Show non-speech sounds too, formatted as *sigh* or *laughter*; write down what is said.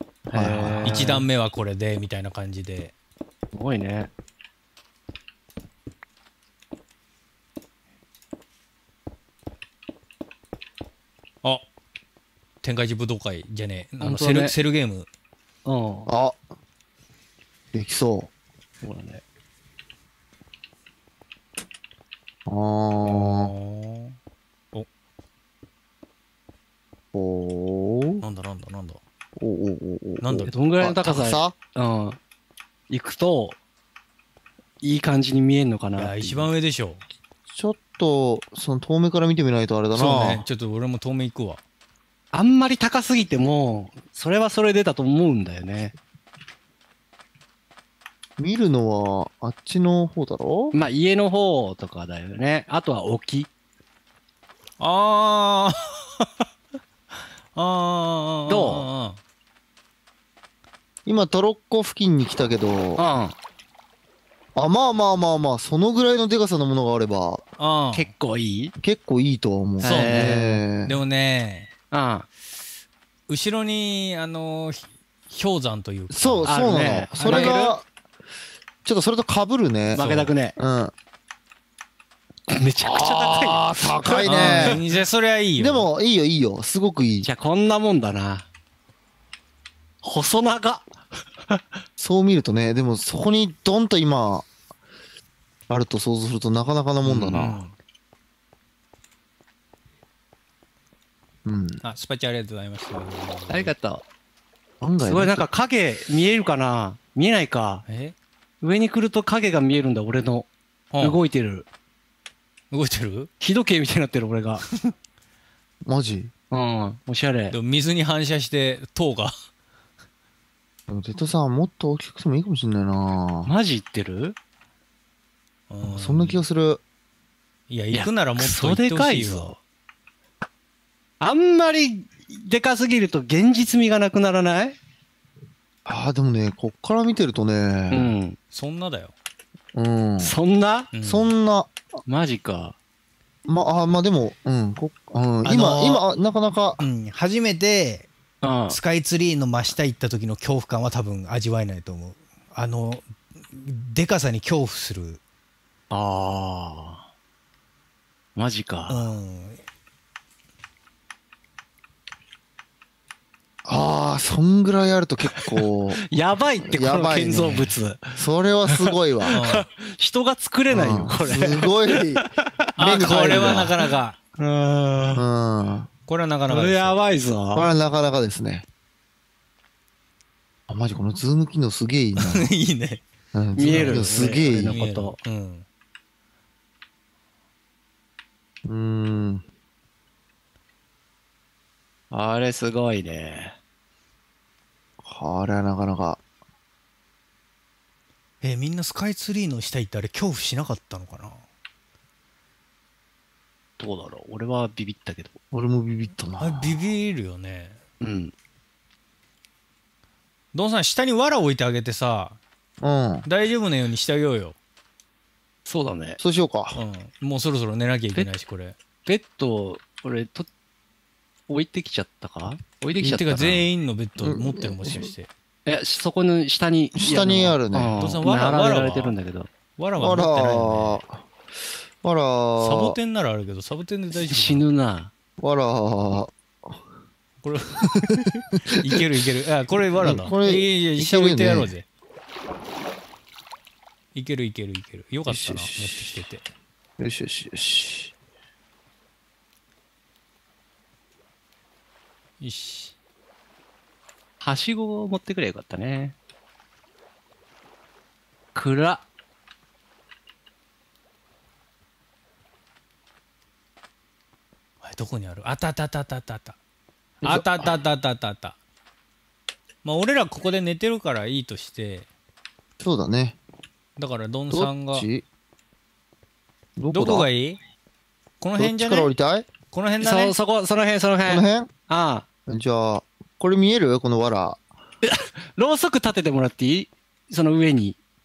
う。はいはいはいへー1段目はこれでみたいな感じで。すごいね。天下一武道会じゃねえあの本当だね。セルセルゲーム。うん。あ。できそそうだね。うああお。おー。なんだなんだなんだ。おおおおなんだどんぐらいの高さ？うん。行くと、いい感じに見えんのかないや一番上でしょちょっとその遠目から見てみないとあれだな。そうね。ちょっと俺も遠目行くわあんまり高すぎても、それはそれでだと思うんだよね。見るのはあっちの方だろ？まあ家の方とかだよね。あとは沖。あー *laughs* あーど今トロッコ付近に来たけどうん。あまあまあまあまあそのぐらいのデカさのものがあればあー結構いい？結構いいとは思うそうねでもねうん。後ろにあのひ氷山というかそうそうなの、ね。それがちょっとそれと被るね。負けたくねうん。めちゃくちゃ高い。高いあねーじゃあそれはいいよ。でもいいよいいよ。すごくいい。じゃあこんなもんだな。細長。そう見るとねでもそこにドンと今あると想像するとなかなかなもんだうな、うんあスパチャありがとうございますありがとう。案外すごいなんか影見えるかな？見えないか。え？上に来ると影が見えるんだ、俺の。うん動いてる。動いてる？日時計みたいになってる、俺が。*laughs* マジ？うん。おしゃれで。も水に反射して塔がでも絶対さもっと大きくてもいいかもしんないな、マジ言ってる？うそんな気がするいや行くならもっと行ってでかほしいよいぞ。あんまりでかすぎると現実味がなくならない？あーでもねこっから見てるとうねん。そんなだよ、うん、そんな？うん。そんな。マジか。まあまあでもうん。こ、うん、今、あのー今なかなか。うん、初めてうん。スカイツリーの真下行った時の恐怖感は多分味わえないと思う。あのでかさに恐怖する。ああ。マジうか。んそんぐらいあると結構 *laughs* やばいって、このやばいね。建造物。それはすごいわ。*laughs* 人が作れないよ、うん。これ。すごい。目にあ入るこれはなかなか。うん。うんこれはなかなこれかです。よやばいこれぞ。はなかなかですね。あマジこのズーム機能すげえいいな、*laughs* いいね。うん、見えるすげえいい。ねのこと。うん。うーん。あれすごいね。これはなかなか。えみんなスカイツリーの下行ってあれ恐怖しなかったのかな？どうだろう。俺はビビったけど。俺もビビったな。あれビビるよね。うん。ドンさん下に藁置いてあげてさうん。大丈夫なようにしてあげようよ、そうだね。そうしようか。うん、もうそろそろ寝なきゃいけないしこれ。ベッド、俺、と、置いてきちゃったか？置いてきちゃったてかか全員のベッド持ってるもしかして。え、そこの下に。下にあるね。うんお父さんわら並べられわらはてるんだけど。藁あは持ってないよねら。わら。サボテンならあるけどサボテンで大丈夫死ぬな。わら。これ *laughs* いけるいける。あこれわらだ。これいやいやいけるね。下置いてやろうぜ。いけるいけるいける。よかったな持ってきてて。よしよしよしよし。はしごを持ってくれよかったね。暗っ。どこにある？あたたたたた。たあたたたたたた。まあ俺らここで寝てるからいいとして。そうだね。だからドンさんが。どこがいい？この辺じゃね？この辺だね。そこその辺その辺。この辺？ああ。辺じゃあこれ見える？このわらろうそく立ててもらっていい？その上に。